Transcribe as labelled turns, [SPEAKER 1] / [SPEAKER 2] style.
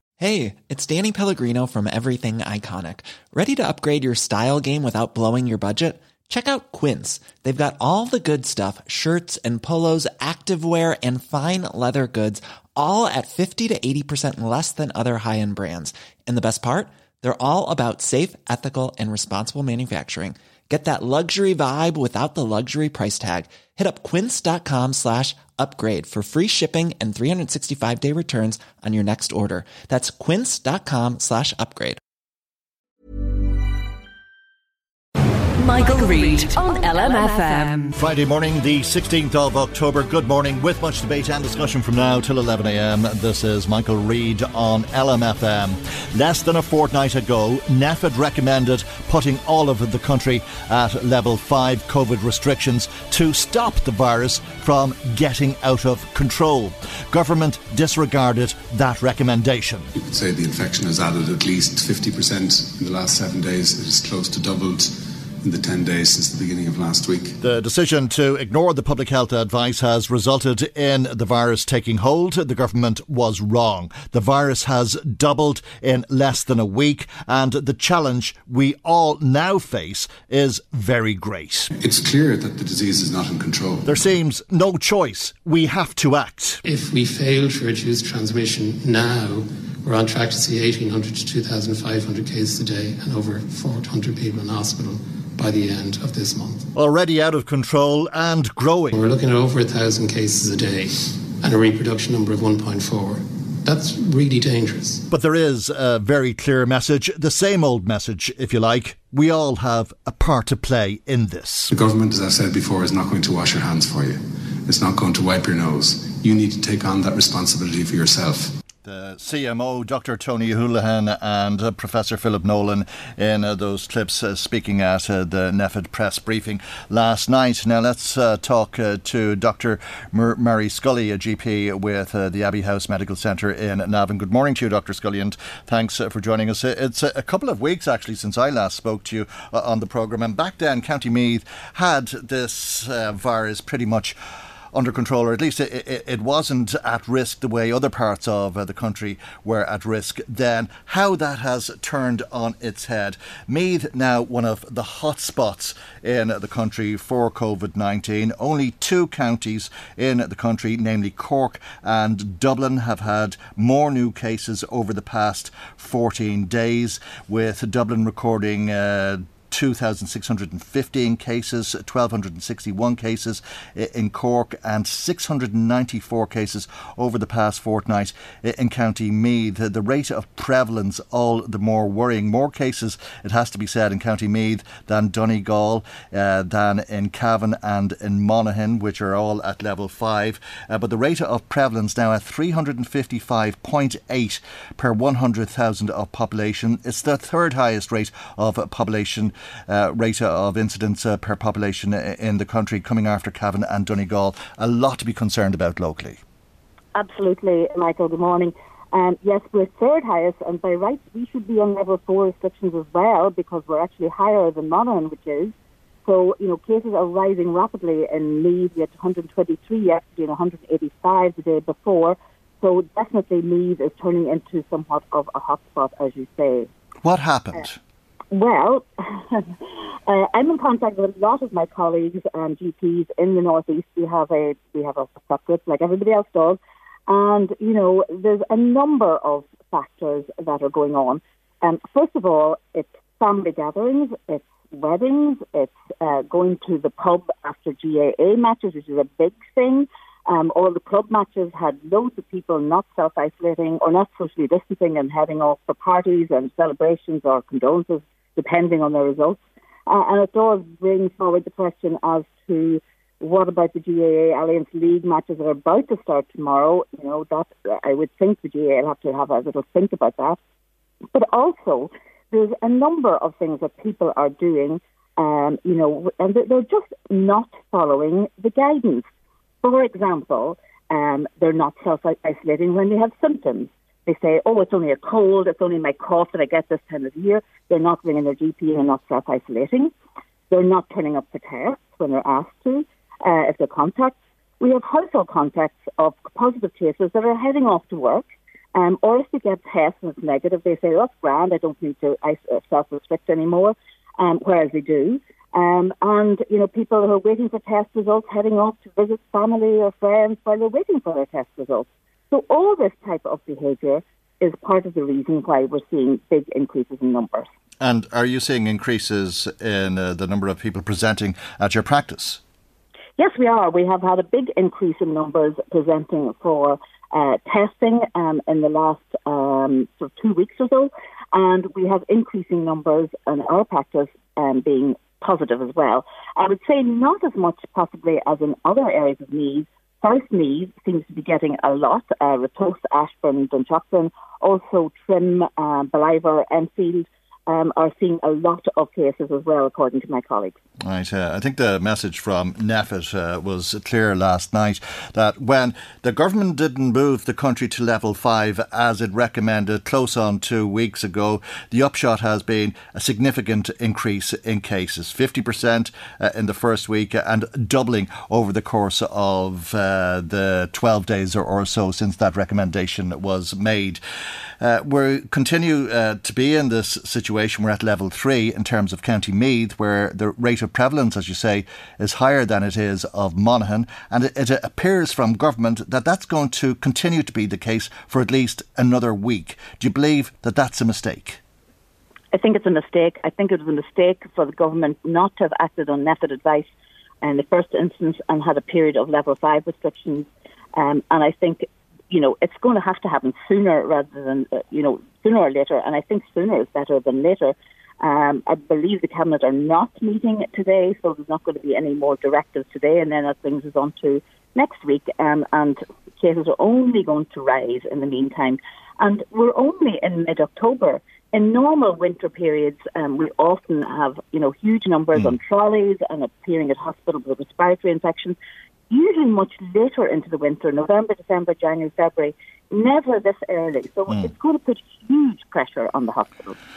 [SPEAKER 1] Hey, it's Danny Pellegrino from Everything Iconic. Ready to upgrade your style game without blowing your budget? Check out Quince. They've got all the good stuff shirts and polos, activewear, and fine leather goods, all at 50 to 80% less than other high end brands. And the best part? They're all about safe, ethical, and responsible manufacturing. Get that luxury vibe without the luxury price tag. Hit up quince.com slash upgrade for free shipping and 365 day returns on your next order. That's quince.com slash upgrade.
[SPEAKER 2] Michael, Reade on LMFM.
[SPEAKER 3] Friday morning, the 16th of October. Good morning, with much debate and discussion from now till 11 a.m. This is Michael Reade on LMFM. Less than a fortnight ago, NPHET recommended putting all of the country at level 5 COVID restrictions to stop the virus from getting out of control. Government disregarded that recommendation.
[SPEAKER 4] You could say the infection has added at least 50% in the last seven days. It has close to doubled in the 10 days since the beginning of last week.
[SPEAKER 3] The decision to ignore the public health advice has resulted in the virus taking hold. The government was wrong. The virus has doubled in less than a week, and the challenge we all now face is very great.
[SPEAKER 4] It's clear that the disease is not in control.
[SPEAKER 3] There seems no choice. We have to act.
[SPEAKER 5] If we fail to reduce transmission now, we're on track to see 1,800 to 2,500 cases a day and over 400 people in hospital by the end of this month.
[SPEAKER 3] Already out of control and growing.
[SPEAKER 5] We're looking at over a thousand cases a day and a reproduction number of 1.4. That's really dangerous.
[SPEAKER 3] But there is a very clear message, the same old message, if you like. We all have a part to play in this.
[SPEAKER 4] The government, as I've said before, is not going to wash your hands for you. It's not going to wipe your nose. You need to take on that responsibility for yourself
[SPEAKER 3] the CMO, Dr. Tony Holohan, and uh, Professor Philip Nolan in uh, those clips uh, speaking at uh, the NPHET press briefing last night. Now, let's uh, talk uh, to Dr. Mary Scully, a GP with the Abbey House Medical Centre in Navan. Good morning to you, Dr. Scully, and thanks for joining us. It's a couple of weeks actually since I last spoke to you on the programme, and back then, County Meath had this virus pretty much under control, or at least it, it, it wasn't at risk the way other parts of uh, the country were at risk then. How that has turned on its head. Meath now one of the hotspots in the country for COVID 19. Only two counties in the country, namely Cork and Dublin, have had more new cases over the past 14 days, with Dublin recording. Uh, 2,615 cases, 1,261 cases in Cork, and 694 cases over the past fortnight in County Meath. The rate of prevalence all the more worrying. More cases, it has to be said, in County Meath than Donegal, uh, than in Cavan and in Monaghan, which are all at level 5. Uh, but the rate of prevalence now at 355.8 per 100,000 of population. It's the third highest rate of population uh, rate of incidents uh, per population in the country, coming after Cavan and Donegal. A lot to be concerned about locally.
[SPEAKER 6] Absolutely, Michael. Good morning. Um, yes, we're third highest, and by rights we should be on level four restrictions as well because we're actually higher than Monaghan, which is. So, you know, cases are rising rapidly in Meath. We had 123 yesterday and 185 the day before. So definitely Meath is turning into somewhat of a hotspot, as you say.
[SPEAKER 3] What happened? Uh,
[SPEAKER 6] well, uh, I'm in contact with a lot of my colleagues and GPs in the northeast. We have a we have a subgroup like everybody else does, and you know there's a number of factors that are going on. Um, first of all, it's family gatherings, it's weddings, it's uh, going to the pub after GAA matches, which is a big thing. Um, all the club matches had loads of people not self isolating or not socially distancing and heading off for parties and celebrations or condolences depending on the results. Uh, and it does bring forward the question as to What about the GAA Allianz League matches that are about to start tomorrow? You know, that I would think the GAA will have to have a little think about that. But also, there's a number of things that people are doing, um, you know, and they're just not following the guidance. For example, um, they're not self isolating when they have symptoms. They say, oh, it's only a cold, it's only my cough that I get this time of year. They're not ringing their GP and not self isolating. They're not turning up for tests when they're asked to, uh, if they're contacts. We have household contacts of positive cases that are heading off to work, um, or if they get tests and it's negative, they say, oh, that's grand, I don't need to uh, self restrict anymore, um, whereas they do. Um, and, you know, people who are waiting for test results heading off to visit family or friends while they're waiting for their test results. So all this type of behaviour is part of the reason why we're seeing big increases in numbers.
[SPEAKER 3] And are you seeing increases in uh, the number of people presenting at your practice?
[SPEAKER 6] Yes, we are. We have had a big increase in numbers presenting for uh, testing um, in the last um, sort of two weeks or so, and we have increasing numbers in our practice um, being positive as well. I would say not as much possibly as in other areas of Meath. First Meath seems to be getting a lot. Uh, Ratoath, Ashbourne, Dunshaughlin, also Trim, uh, Ballivor, Enfield um, are seeing a lot of cases as well, according to my colleagues.
[SPEAKER 3] Right. Uh, I think the message from NPHET uh, was clear last night that when the government didn't move the country to level five as it recommended close on two weeks ago, the upshot has been a significant increase in cases 50% uh, in the first week and doubling over the course of uh, the 12 days or, or, so since that recommendation was made. Uh, we continue uh, to be in this situation. We're at level three in terms of County Meath, where the rate of prevalence, as you say, is higher than it is of Monaghan. And it, it appears from government that that's going to continue to be the case for at least another week. Do you believe that that's a mistake?
[SPEAKER 6] I think it's a mistake. I think it was a mistake for the government not to have acted on NPHET advice in the first instance and had a period of level five restrictions. Um, and I think you know, it's going to have to happen sooner rather than, uh, you know, sooner or later. And I think sooner is better than later. Um, I believe the cabinet are not meeting today, so there's not going to be any more directives today. And then that brings us on to next week, um, and cases are only going to rise in the meantime. And we're only in mid-October. In normal winter periods, um, we often have, you know, huge numbers mm. on trolleys and appearing at hospitals with respiratory infections usually much later into the winter, November, December, January, February, never this early. So mm. it's going to put huge pressure on the hospitals.